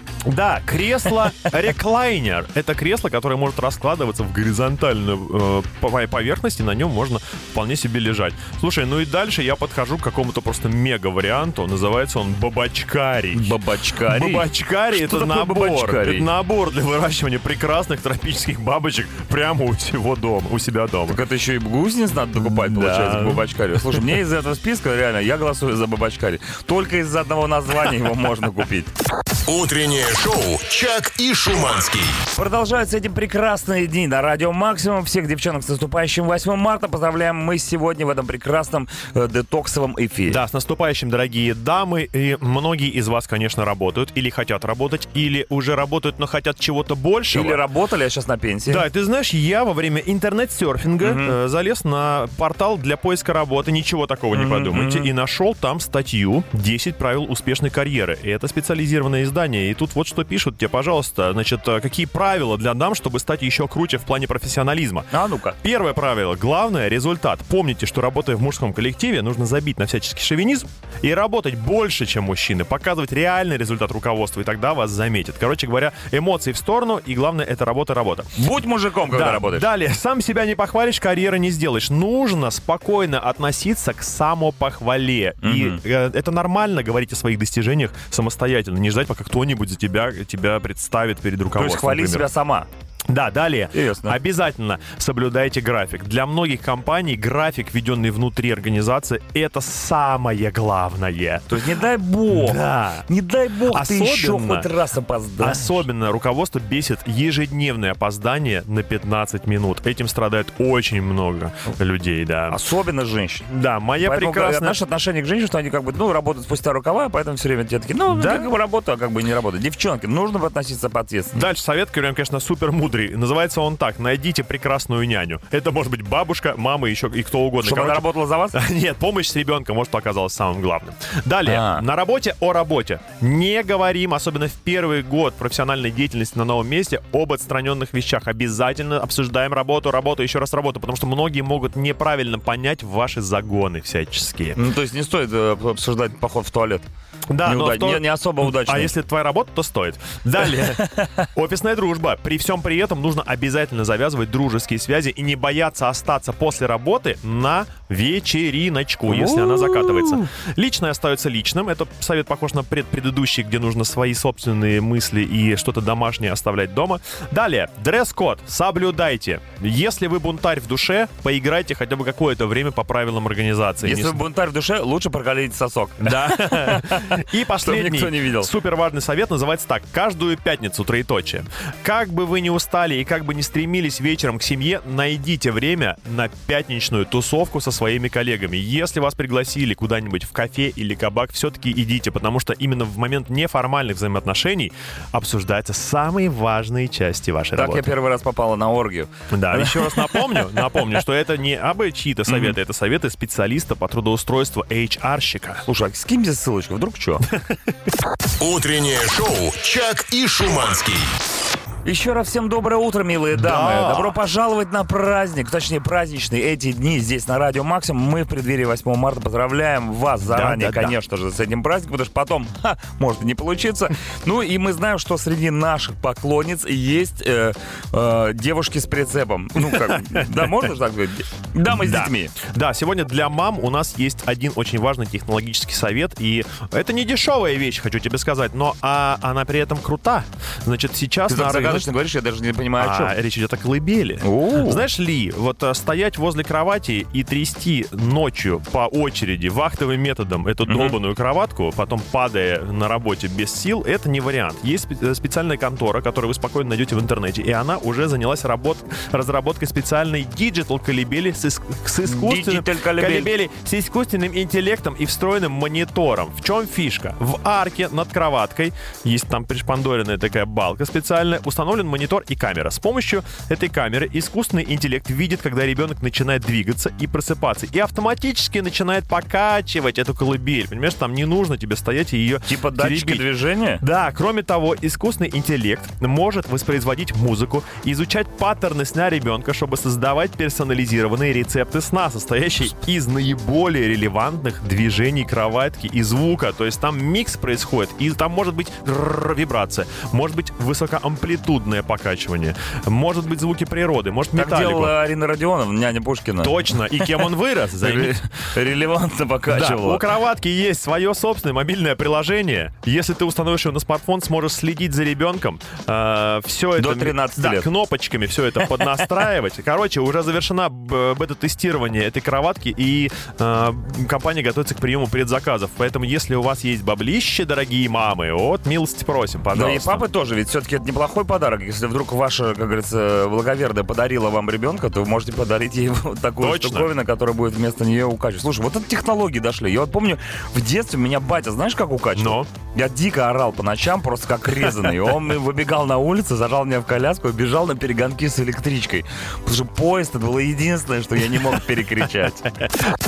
Да, кресло реклайнер. Это кресло, которое может раскладываться в горизонтальную э, по- поверхность, и на нем можно вполне себе лежать. Слушай, ну и дальше я подхожу к какому-то просто мега варианту. Называется он бабачкарий. Бабачкари. Бабачкарий Что это такое набор. бабачкарий? Это набор для выращивания прекрасных тропических бабочек прямо у всего дома, у себя дома. Так а это еще и гузнец надо докупать, Да. получается, к бабачкарю. Слушай, мне из этого списка, реально, я голосую за бабачкари. Только из-за одного названия его можно купить. Утреннее шоу «Чак и Шуманский». Продолжаются эти прекрасные дни на Радио Максимум. Всех девчонок с наступающим 8 марта. Поздравляем мы сегодня в этом прекрасном э, детоксовом эфире. Да, с наступающим, дорогие дамы. И многие из вас, конечно, работают или хотят работать, или уже работают, но хотят чего-то большего. Или работали, а сейчас на пенсии. Да, и ты знаешь, я во время интернет-серфинга Мгм. э, залез на портал для поиска работы, ничего такого не Мгм, подумайте, мгм. и нашел там статью «10 правил успешной карьеры». И это специализированное издание, и тут вот что пишут тебе, пожалуйста, значит, э, какие правила для дам, чтобы стать еще круче в плане профессионализма. А ну-ка. Первое правило. Главное – результат. Помните, что работая в мужском коллективе, нужно забить на всяческий шовинизм и работать больше, чем мужчины, показывать реальный результат руководства, и тогда вас заметят. Короче говоря, эмоции в сторону, и главное – это работа-работа. Будь мужиком, когда Да. работаешь. Далее, сам себя не похвалишь, карьеры не сделаешь. Нужно спокойно относиться к самопохвале. Мгм. И э, это нормально говорить о своих достижениях самостоятельно, не ждать, пока кто-нибудь за тебя, тебя представит перед То руководством. есть хвали например. себя сама. Да, далее. Ясно. Обязательно соблюдайте график. Для многих компаний график, введенный внутри организации, это самое главное. То есть не дай бог. Да. Не дай бог ты еще Особенно- хоть раз опоздаешь. Особенно руководство бесит ежедневное опоздание на 15 минут. Этим страдает очень много людей, да. Особенно женщин. Да, моя Поэтому прекрасная... наше отношение к женщинам, что они как бы, ну, работают спустя рукава, поэтому все время те такие, ну, Да. да? как бы работа, а как бы не работа. Девчонки, нужно относиться по Дальше совет, который, прям, конечно, супер мудрый. Называется он так. Найдите прекрасную няню. Это может быть бабушка, мама, еще и кто угодно. Чтобы она Короче, работала за вас? Нет, помощь с ребенком, может, оказалась самым главным. Далее, А. на работе о работе. Не говорим, особенно в первый год профессиональной деятельности на новом месте, об отстраненных вещах. Обязательно обсуждаем работу, работу, еще раз работу, потому что многие могут неправильно понять ваши загоны всяческие. Ну, то есть не стоит э, обсуждать поход в туалет. Да, не, но уда- в то- не- не особо удачно. А если это твоя работа, то стоит. Далее. Офисная дружба. При всем при этом нужно обязательно завязывать дружеские связи и не бояться остаться после работы на вечериночку, если она закатывается. Личное остается личным. Это совет похож на пред- предыдущий, где нужно свои собственные мысли и что-то домашнее оставлять дома. Далее. Дресс-код. Соблюдайте. Если вы бунтарь в душе, поиграйте хотя бы какое-то время по правилам организации. Если Не вы бунтарь в душе, лучше прокалить сосок. да. И последний, никто не видел. супер важный совет называется так. Каждую пятницу троеточие. Как бы вы ни устали и как бы ни стремились вечером к семье, найдите время на пятничную тусовку со своими коллегами. Если вас пригласили куда-нибудь в кафе или кабак, все-таки идите, потому что именно в момент неформальных взаимоотношений обсуждаются самые важные части вашей Так я работы. первый раз попала на оргию. Да, еще раз напомню, напомню, что это не абы чьи-то советы, это советы специалиста по трудоустройству HR-щика. Слушай, а скинь мне ссылочку, вдруг что? Утреннее шоу «Чак и Шуманский». Еще раз всем доброе утро, милые дамы. Да. Добро пожаловать на праздник, точнее праздничный. Эти дни здесь на Радио Максим. Мы в преддверии 8 марта поздравляем вас заранее, да, да. конечно же, с этим праздником, потому что потом ха, может и не получиться. Ну и мы знаем, что среди наших поклонниц есть э, э, девушки с прицепом. Ну как, да, можно же так говорить? Дамы с Да. детьми. Да, сегодня для мам у нас есть один очень важный технологический совет. И это не дешевая вещь, хочу тебе сказать, но а, она при этом крута. Значит, сейчас Ты так на загадал, точно говоришь, я даже не понимаю, о чем. ну. А, речь идет о колыбели. О. Знаешь ли, вот а, стоять возле кровати и трясти ночью по очереди вахтовым методом эту долбанную кроватку, потом падая на работе без сил, это не вариант. Есть спе- э, специальная контора, которую вы спокойно найдете в интернете, и она уже занялась работ- разработкой специальной диджитал колебели с, иск- с искусственным Digital колыбель. колыбели с искусственным интеллектом и встроенным монитором. В чем фишка? В арке над кроваткой есть там пришпандоренная такая балка специальная, установлен монитор и камера. С помощью этой камеры искусственный интеллект видит, когда ребенок начинает двигаться и просыпаться, и автоматически начинает покачивать эту колыбель. Понимаешь, там не нужно тебе стоять и ее Типа датчики теребить. движения? Да, кроме того, искусственный интеллект может воспроизводить музыку, изучать паттерны сна ребенка, чтобы создавать персонализированные рецепты сна, состоящие из наиболее релевантных движений кроватки и звука. То есть там микс происходит, и там может быть «рррр» вибрация, может быть высокоамплитудное покачивание, может быть звуки природы, может Так металлику. делала Арина Родионовна, няня Пушкина. Точно, и кем он вырос? Займись Ре- Релевантно да, покачивала. у кроватки есть свое собственное мобильное приложение. Если ты установишь его на смартфон, сможешь следить за ребенком. все это... 13 да, лет. кнопочками все это поднастраивать. Короче, уже завершена б- бета-тестирование этой кроватки, и э, компания готовится к приему предзаказов. Поэтому, если у вас есть баблище, дорогие мамы, вот, милости просим, Да Ну и пожалуйста. папы тоже, ведь все-таки это неплохой подарок. Если вдруг ваша, как говорится, благоверная подарила вам ребенка, то вы можете подарить ей вот такую Точно. штуковину, которая будет вместо нее укачивать. Слушай, вот это технологии дошли. Я вот помню, в детстве меня батя, знаешь, как укачивал? Но? Я дико орал по ночам, просто как резанный. Он выбегал на улицу, зажал меня в коляску и бежал на перегонки с электричкой. Потому что поезд это было единственное, что я не мог перекричать.